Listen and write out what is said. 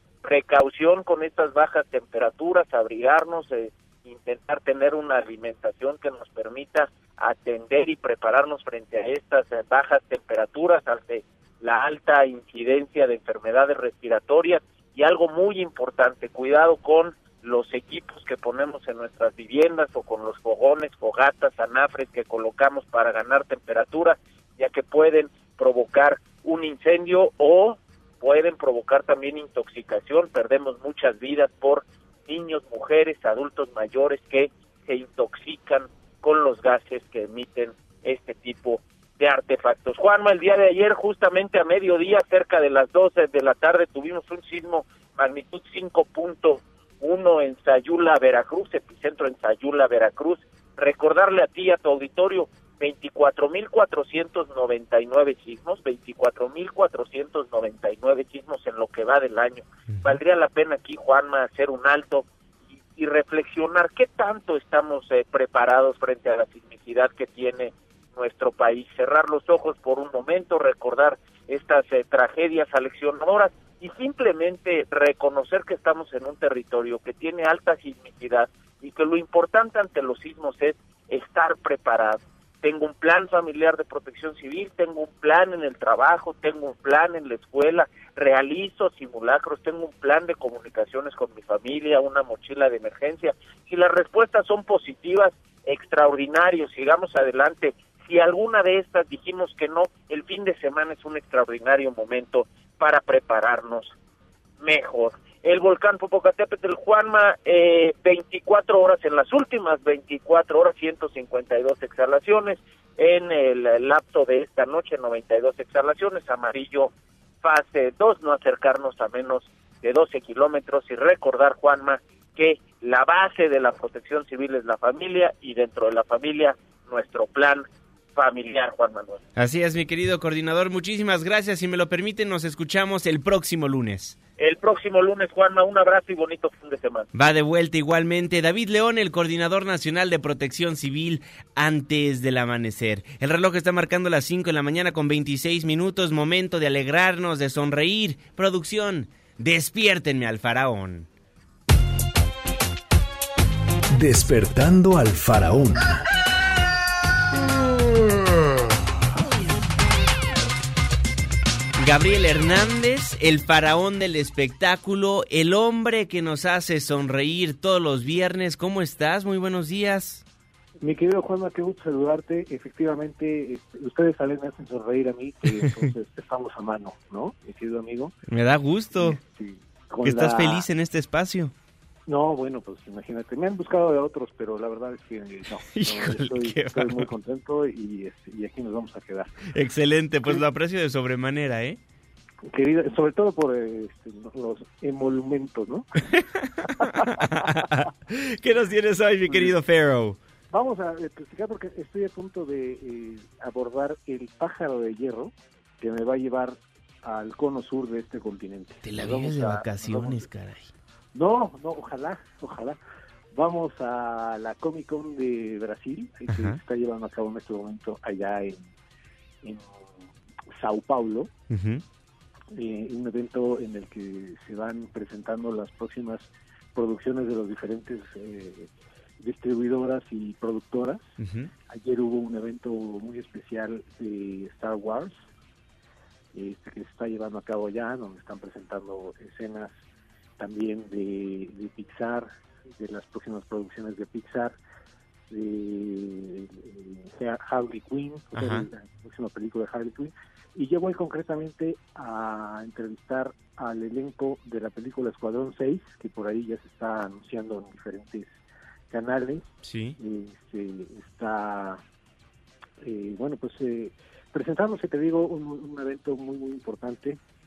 Precaución con estas bajas temperaturas, abrigarnos, eh, intentar tener una alimentación que nos permita atender y prepararnos frente a estas eh, bajas temperaturas, ante la alta incidencia de enfermedades respiratorias y algo muy importante, cuidado con los equipos que ponemos en nuestras viviendas o con los fogones, fogatas, anafres que colocamos para ganar temperatura, ya que pueden provocar un incendio o pueden provocar también intoxicación. Perdemos muchas vidas por niños, mujeres, adultos mayores que se intoxican con los gases que emiten este tipo de artefactos. Juanma, el día de ayer, justamente a mediodía, cerca de las 12 de la tarde, tuvimos un sismo magnitud 5.1 en Sayula, Veracruz, epicentro en Sayula, Veracruz. Recordarle a ti, a tu auditorio, 24.499 sismos, 24.499 sismos en lo que va del año. Valdría la pena aquí, Juanma, hacer un alto y, y reflexionar qué tanto estamos eh, preparados frente a la sismicidad que tiene nuestro país. Cerrar los ojos por un momento, recordar estas eh, tragedias aleccionadoras y simplemente reconocer que estamos en un territorio que tiene alta sismicidad y que lo importante ante los sismos es estar preparado tengo un plan familiar de protección civil, tengo un plan en el trabajo, tengo un plan en la escuela, realizo simulacros, tengo un plan de comunicaciones con mi familia, una mochila de emergencia. Si las respuestas son positivas, extraordinario, sigamos adelante. Si alguna de estas dijimos que no, el fin de semana es un extraordinario momento para prepararnos mejor. El volcán Popocatépetl Juanma, eh, 24 horas, en las últimas 24 horas, 152 exhalaciones, en el lapso de esta noche, 92 exhalaciones, amarillo fase 2, no acercarnos a menos de 12 kilómetros. Y recordar, Juanma, que la base de la protección civil es la familia y dentro de la familia nuestro plan familiar, Juan Manuel. Así es, mi querido coordinador, muchísimas gracias. Si me lo permiten, nos escuchamos el próximo lunes. El próximo lunes, Juanma, un abrazo y bonito fin de semana. Va de vuelta igualmente David León, el coordinador nacional de protección civil antes del amanecer. El reloj está marcando las 5 de la mañana con 26 minutos, momento de alegrarnos, de sonreír. Producción, despiértenme al faraón. Despertando al faraón. Gabriel Hernández, el faraón del espectáculo, el hombre que nos hace sonreír todos los viernes. ¿Cómo estás? Muy buenos días. Mi querido Juanma, qué gusto saludarte. Efectivamente, este, ustedes salen me hacen sonreír a mí, entonces estamos a mano, ¿no, mi querido amigo? Me da gusto Sí, que estás feliz en este espacio. No, bueno, pues imagínate, me han buscado de otros, pero la verdad es que no, no, Híjole, estoy, estoy muy contento y, este, y aquí nos vamos a quedar. Excelente, pues lo aprecio de sobremanera, ¿eh? Querida, sobre todo por este, los emolumentos, ¿no? ¿Qué nos tienes hoy, mi querido Pharaoh? Vamos a eh, platicar porque estoy a punto de eh, abordar el pájaro de hierro que me va a llevar al cono sur de este continente. Te la vives de vacaciones, caray. No, no, ojalá, ojalá. Vamos a la Comic Con de Brasil, eh, que Ajá. se está llevando a cabo en este momento allá en, en Sao Paulo. Eh, un evento en el que se van presentando las próximas producciones de los diferentes eh, distribuidoras y productoras. Ayer hubo un evento muy especial de Star Wars este, que se está llevando a cabo allá, donde están presentando escenas también de, Pixar, de las próximas producciones de Pixar, de, Harley Quinn, la próxima película de Harley Quinn. Y yo voy concretamente a entrevistar al elenco de la película Escuadrón 6, que por ahí ya se está anunciando en diferentes canales. Sí. Este, está, eh, bueno, pues eh, presentándose, te digo, un, evento muy, muy importante